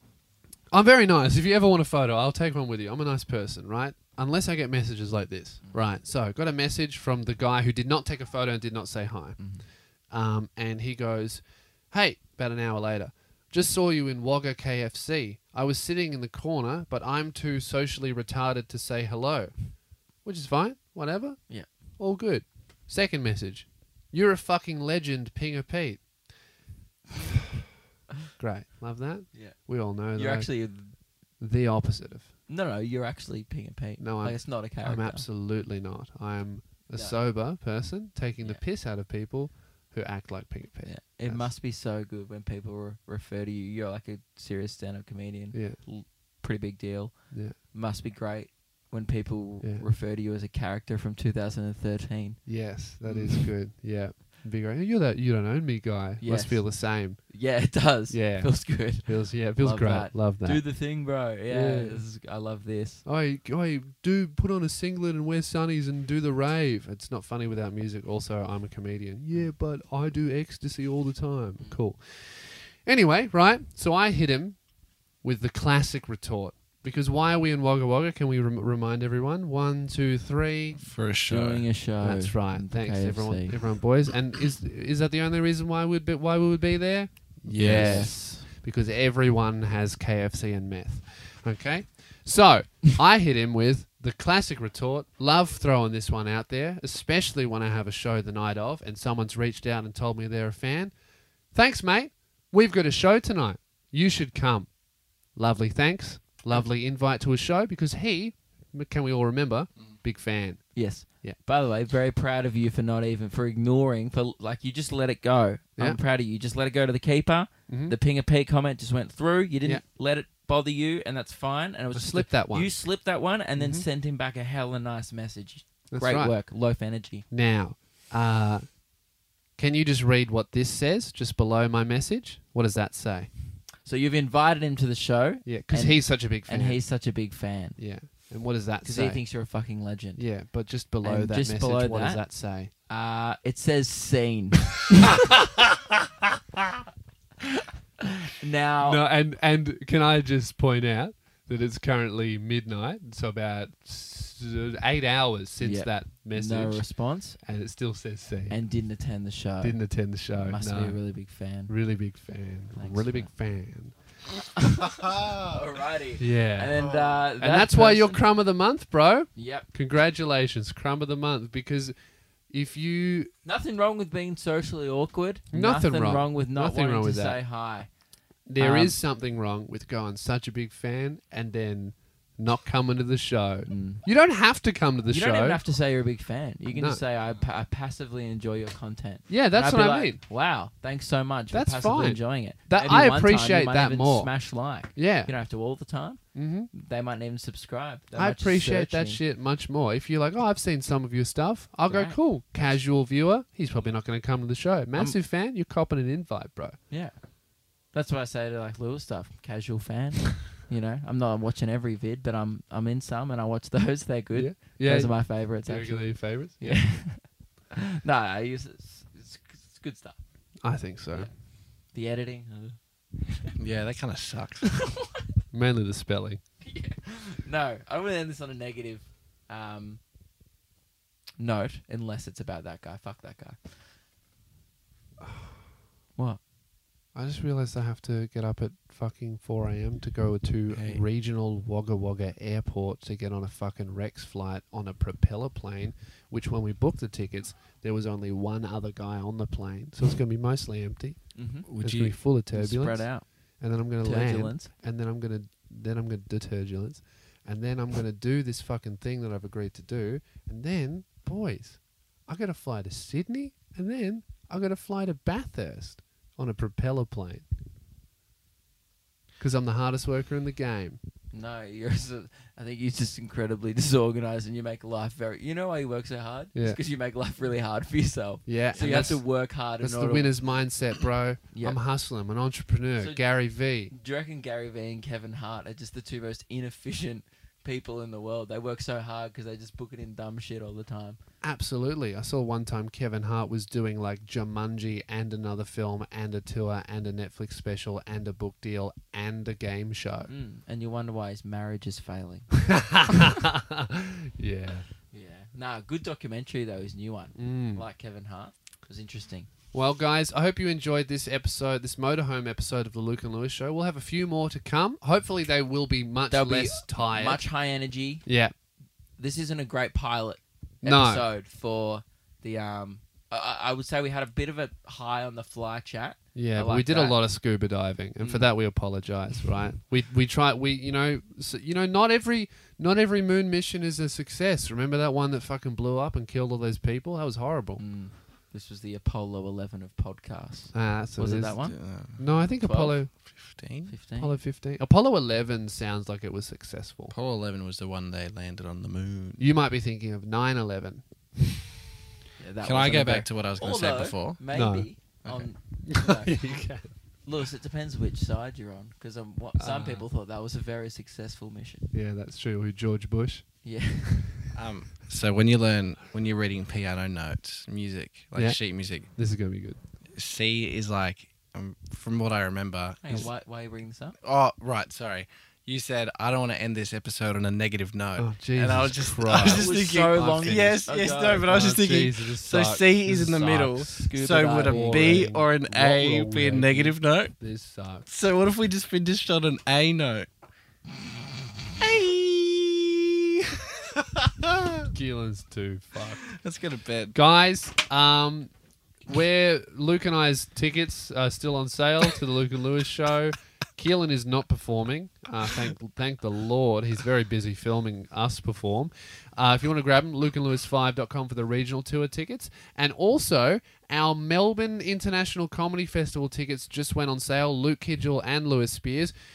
I'm very nice. If you ever want a photo, I'll take one with you. I'm a nice person, right? Unless I get messages like this, Mm-hmm. right? So, got a message from the guy who did not take a photo and did not say hi. Mm-hmm. Um, and he goes, Hey, about an hour later, just saw you in Wagga KFC. I was sitting in the corner, but I'm too socially retarded to say hello, which is fine, whatever. Yeah. All good. Second message, You're a fucking legend, Pinger Pete. Great. Love that. Yeah. We all know that. you're I- actually the opposite of. no, no. You're actually Ping and Pete. No, like I'm- it's not a character. I'm absolutely not. I'm a No. sober person taking the Yeah. piss out of people who act like Pink Yeah. Pig. It That's- must be so good when people re- refer to you. You're like a serious stand-up comedian. Yeah. Pretty big deal. yeah, Must be great when people Yeah. refer to you as a character from 2013. Yes, that is good. Yeah, be great. You're that you don't own me guy. Must Yes. feel the same. Yeah, it does. Yeah. feels good. Feels yeah, it feels Love great. that. Love that. Do the thing, bro. Yeah, Yeah. This is, I love this. I I do put on a singlet and wear sunnies and do the rave. It's not funny without music. Also, I'm a comedian. Yeah, but I do ecstasy all the time. Cool. Anyway, right? So I hit him with the classic retort. Because why are we in Wagga Wagga? Can we rem- remind everyone? One, two, three. for a Doing show. a show. That's right. in the Thanks, KFC. everyone, everyone, boys. And is is that the only reason why we'd be, why we would be there? Yes. Because everyone has KFC and meth. Okay, so I hit him with the classic retort. Love throwing this one out there, especially when I have a show the night of, and someone's reached out and told me they're a fan. Thanks, mate. We've got a show tonight. You should come. Lovely thanks. Lovely invite to a show because he, can we all remember, Mm. big fan. Yes. Yeah. By the way, very proud of you for not even for ignoring for like you just let it go. Yeah. I'm proud of you. You Just let it go to the keeper. Mhm. The ping a pee comment just went through. You didn't Yeah. let it bother you, and that's fine. And it was I just slipped that one. You slipped that one, and then Mhm. sent him back a hella nice message. That's Great right. work, loaf energy. Now, uh, can you just read what this says just below my message? What does that say? So you've invited him to the show, Yeah, because And- he's such a big fan. and he's such a big fan yeah. And what does that because say? he thinks you're a fucking legend. yeah, but just below And that just message, below what does that- that say? Uh, it says scene. now, No, and and can I just point out that it's currently midnight, so about s- eight hours since Yeah. that no message, response, and it still says C. and didn't attend the show. Didn't attend the show. Must no. be a really big fan. Really big fan. Thanks really for big that. fan. Alrighty. Yeah. And uh, that and that's why you're person- crumb of the month, bro. Yep. Congratulations, crumb of the month. Because if you Nothing wrong with being socially awkward. Nothing wrong. with not Nothing wanting wrong to with say that. hi. there is Um, something wrong with going such a big fan and then not coming to the show. Mm. You don't have to come to the you show. don't even have to say you're a big fan. You can No. just say I, pa- I passively enjoy your content. yeah, that's And I'd what be I like, mean. Wow, thanks so much That's for passively fine. enjoying it. That- Maybe I one time you appreciate might that even more. Smash like. Yeah. You don't have to all the time. hmm They might not even subscribe. They I might just appreciate search that in. shit much more. If you're like, oh, I've seen some of your stuff, I'll go, Right. cool. Casual viewer, he's probably not going to come to the show. Massive fan, you're copping an invite, bro. Yeah. That's what I say to like little stuff. Casual fan. you know, I'm not watching every vid, but I'm I'm in some and I watch those. They're good. Yeah, Those are my favorites yeah, actually. your favorites. Yeah. no, I use it's, it's, it's good stuff. I think so. Yeah. The editing. uh, Yeah, that kind of sucks. Mainly the spelling. No, I don't want to end this on a negative um, note unless it's about that guy. Fuck that guy. What? I just realized I have to get up at fucking 4 a.m. to go to Hey. regional Wagga Wagga airport to get on a fucking Rex flight on a propeller plane, which when we booked the tickets, there was only one other guy on the plane. So it's going to be mostly empty. Mm-hmm. Would it's going you? to be full of turbulence. Spread out. And then I'm going to land. Turbulence. And then I'm going to, then I'm going to do turbulence. And then I'm going to do this fucking thing that I've agreed to do. And then, boys, I got to fly to Sydney. And then I got to fly to Bathurst on a propeller plane. Because I'm the hardest worker in the game. No, you're. So, I think you're just incredibly disorganized, and you make life very. You know why you work so hard? Yeah. Because you make life really hard for yourself. Yeah. So and you have that's- to work hard. That's in the order. winner's mindset, bro. Yeah. I'm hustling. I'm an entrepreneur. So- Gary V. Do you reckon Gary Vee and Kevin Hart are just the two most inefficient people in the world? They work so hard because they just book it in dumb shit all the time. Absolutely. I saw one time Kevin Hart was doing like Jumanji and another film and a tour and a Netflix special and a book deal and a game show. Mm. And you wonder why his marriage is failing. yeah. yeah. Nah, good documentary though. His new one, Mm. like Kevin Hart, It was interesting. Well, guys, I hope you enjoyed this episode, this motorhome episode of the Luke and Lewis show. We'll have a few more to come. Hopefully, they will be much They'll be less tired. Much high energy. yeah. This isn't a great pilot No. episode for the um. I- I, I would say we had a bit of a high on the fly chat. I Yeah, but we like did a that. lot of scuba diving, and for Mm. that we apologize, right? we we try we you know so, you know not every not every moon mission is a success. Remember that one that fucking blew up and killed all those people? That was horrible. Mm. This was the Apollo 11 of podcasts. Ah, that's what was it it is. that one? Uh, No, I think Twelve? Apollo 15? 15. Apollo fifteen, Apollo eleven sounds like it was successful. Apollo 11 was the one they landed on the moon. You might be thinking of 9-11. Yeah, that Can I wasn't go a back great- to what I was going to say Although, before? Maybe. No. On, no. Lewis, it depends which side you're on, because um, what, some Uh. Ah. people thought that was a very successful mission. Yeah, that's true. With George Bush. Yeah. Um, so when you learn, when you're reading piano notes, music, like Yeah. sheet music, This is gonna be good. C is like um, from what I remember. Hang on, is- why, why are you bringing this up? oh, right. Sorry. You said I don't want to end this episode on a negative note. Oh, Jesus and I was just, I Christ. was just That was thinking. so long. Yes, yes, no, but I was just Oh, thinking. so C is in the middle. Scuba so would a diving. B or an What A will be a we- negative note? This sucks. So what if we just finished on an A note? Hey. Keelan's too fucked. Let's go to bed. Guys, um, where Luke and I's tickets are still on sale to the Luke and Lewis show. Keelan is not performing. Uh, thank, thank the Lord. He's very busy filming us perform. Uh, if you want to grab him, lukeandlewis5.com for the regional tour tickets. And also, our Melbourne International Comedy Festival tickets just went on sale. Luke Kidgel and Lewis Spears.